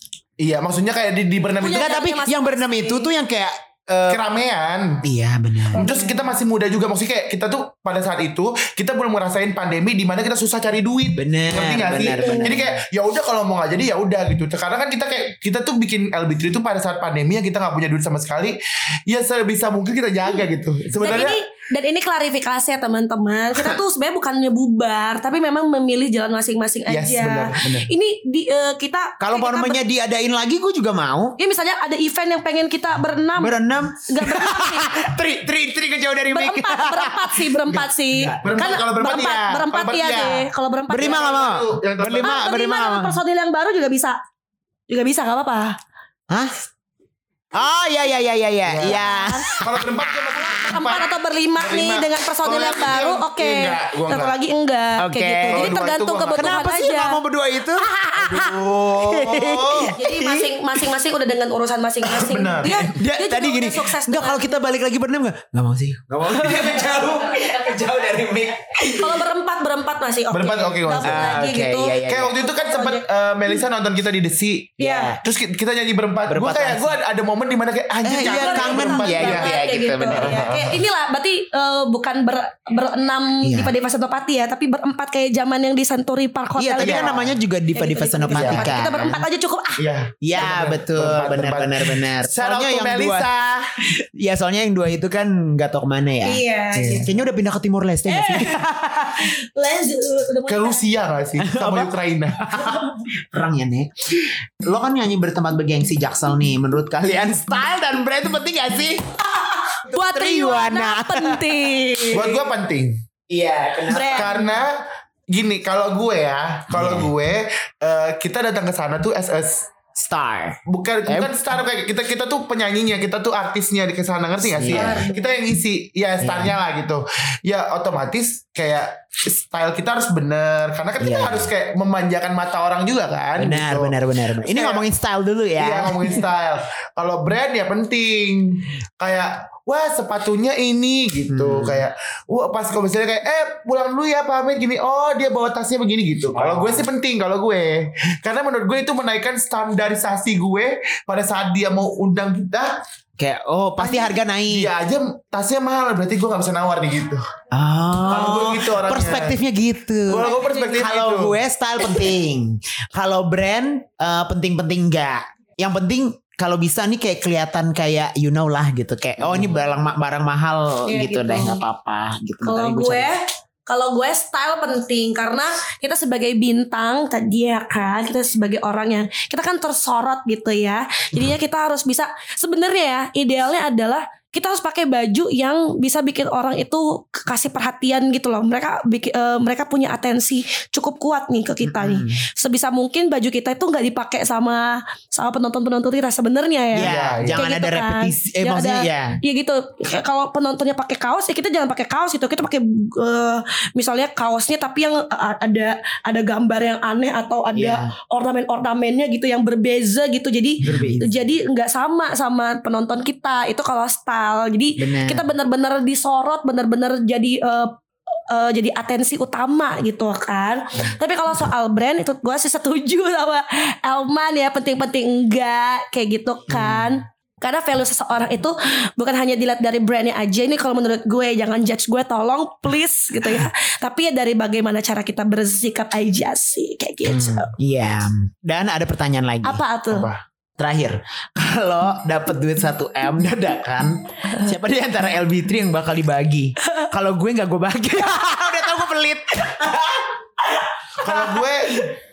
Iya, maksudnya kayak di, di berenam itu kan Punya- Enggak tapi masing-masing. yang berenam itu tuh yang kayak eh, keramaian. iya benar. Terus kita masih muda juga maksudnya kayak kita tuh pada saat itu kita belum ngerasain pandemi di mana kita susah cari duit. Bener, Ngerti nggak sih? bener, bener. Jadi kayak ya udah kalau mau nggak jadi ya udah gitu. Sekarang kan kita kayak kita tuh bikin LB3 itu pada saat pandemi yang kita nggak punya duit sama sekali. Ya sebisa mungkin kita jaga gitu. Sebenarnya Dan ini dan ini klarifikasi ya teman-teman. Kita tuh sebenarnya bukannya bubar, tapi memang memilih jalan masing-masing aja. Yes, benar, benar. Ini di eh, kita Kalau kita umpamanya ber- diadain lagi gue juga mau. ya misalnya ada event yang pengen kita berenam, Berenam. nggak berenam sih. Tri tri tri kejauh dari mic. berempat, berempat sih, berempat sih. Berempat, Karena kalau berempat berempat, iya. berempat Berempat iya iya. deh. Kalau berempat Berlima iya. nggak mau? Yang Berlima, total. Ah, berlima berlima nggak sama mau. personil yang baru juga bisa. Juga bisa gak apa-apa. Hah? Oh iya, ya ya ya ya ya ya. kalau berempat dia masih Empat atau berlima Berlima. nih dengan personil Kalau yang lagi baru dia- oke. iya, enggak, gua Satu enggak. lagi enggak Oke. kayak gitu. Kalau Jadi dua itu tergantung gua enggak. kebutuhan Kenapa sih aja. nggak mau berdua itu? Oh. Jadi masing- masing-masing udah dengan urusan masing-masing. Benar. Dia, Dia, dia juga tadi udah gini. sukses Enggak dengan- kalau kita balik lagi berenam enggak? Enggak mau sih. Enggak mau. Jauh. Jauh dari mic. kalau berempat berempat masih oke. Berempat oke, Mas. Gabung Ah, lagi oke, gitu. iya, iya. Kayak waktu itu kan sempat eh, Melisa nonton kita di Desi. Iya. Terus ki- kita nyanyi berempat. Gue Berempat kayak langsung. gue ada momen dimana kayak anjir Eh, iya, kangen kangen. berempat Iya, banget. iya, iya. Kayak gitu, benar. ya. Kayak inilah berarti eh, bukan ber, berenam Iya. di Padeva Senopati ya, tapi berempat kayak zaman yang di Santuri Park Hotel. Iya, tapi gitu. Iya, kan namanya juga Diva Diva Senopatika. Kita berempat aja cukup ah. Iya. Ya kan. betul Berempat, benar berempat. benar benar. Shout out Soalnya to yang dua, Melisa. ya soalnya yang dua itu kan nggak tahu kemana ya. Iya. Eh. Kayaknya udah pindah ke Timur Leste nggak sih? Les udah Ke mulai. Rusia gak sih? Sama Ukraina. Perang ya nih. Lo kan nyanyi bertempat bergengsi Jaksel nih. Menurut kalian style dan brand itu penting gak sih? buat Triwana. Triwana penting. Buat gue penting. Iya. Kenapa? Brand. Iya. Karena gini kalau gue ya, kalau gue eh, kita datang ke sana tuh as as star. bukan Eh. bukan star kayak kita kita tuh penyanyinya kita tuh artisnya di kesana ngerti gak sih Star. kita yang isi ya Iya. starnya lah gitu ya otomatis kayak style kita harus bener karena kan kita Iya. harus kayak memanjakan mata orang juga kan Benar, gitu. benar, benar, benar. Ini Kayak- ngomongin style dulu ya. Iya ngomongin style. Kalau brand ya penting. Kayak wah sepatunya ini gitu. Hmm. Kayak wah pas kalau misalnya kayak eh pulang dulu ya Pak Hamid gini. Oh dia bawa tasnya begini gitu. Kalau gue sih penting kalau gue. Karena menurut gue itu menaikkan standarisasi gue pada saat dia mau undang kita. Kayak oh pasti harga naik. Dia aja tasnya mahal berarti gue nggak bisa nawar nih gitu. Kalau gue Oh, gitu orangnya. perspektifnya gitu. Kalau gue perspektif gitu. Kalau gue style penting. Kalau brand eh, penting-penting enggak. Yang penting kalau bisa nih kayak kelihatan kayak you know lah gitu kayak oh Hmm. ini barang ma- barang mahal Iya, gitu, gitu. deh nggak apa-apa gitu. Kalau Makanya gue cari- kalau gue style penting karena kita sebagai bintang tadi ya kan kita sebagai orang yang kita kan tersorot gitu ya jadinya Hmm. kita harus bisa sebenarnya ya idealnya adalah kita harus pakai baju yang bisa bikin orang itu kasih perhatian gitu loh mereka bikin- eh, mereka punya atensi cukup kuat nih ke kita nih Mm-mm. sebisa mungkin baju kita itu nggak dipakai sama sama penonton penonton kita sebenarnya ya Iya, Iya, jangan Kayak ada gitu kan. repetisi. Eh, Jangan maksudnya ada- ya. Iya gitu. Kayak Kalau penontonnya pakai kaos ya kita jangan pakai kaos gitu. Kita pakai eh, misalnya kaosnya tapi yang eh, ada ada gambar yang aneh atau ada Iya. ornamen-ornamennya gitu yang berbeza gitu. Jadi Berbeda. jadi nggak sama sama penonton kita. Itu kalau style. Jadi Benar. kita benar-benar disorot, benar-benar jadi eh, eh, jadi atensi utama gitu kan. Tapi kalau soal brand itu gue sih setuju sama Elman ya penting-penting enggak kayak Hmm. gitu kan. Karena value seseorang itu bukan hanya dilihat dari brandnya aja ini kalau menurut gue jangan judge gue tolong please gitu ya. Tapi ya dari bagaimana cara kita bersikap aja sih kayak gitu. Iya. Dan ada pertanyaan lagi. Apa tuh? Apa? Terakhir, kalau dapat duit 1 m dadakan, siapa di antara LB3 yang bakal dibagi? Kalau gue nggak gue bagi. Udah tau gue pelit. Kalau gue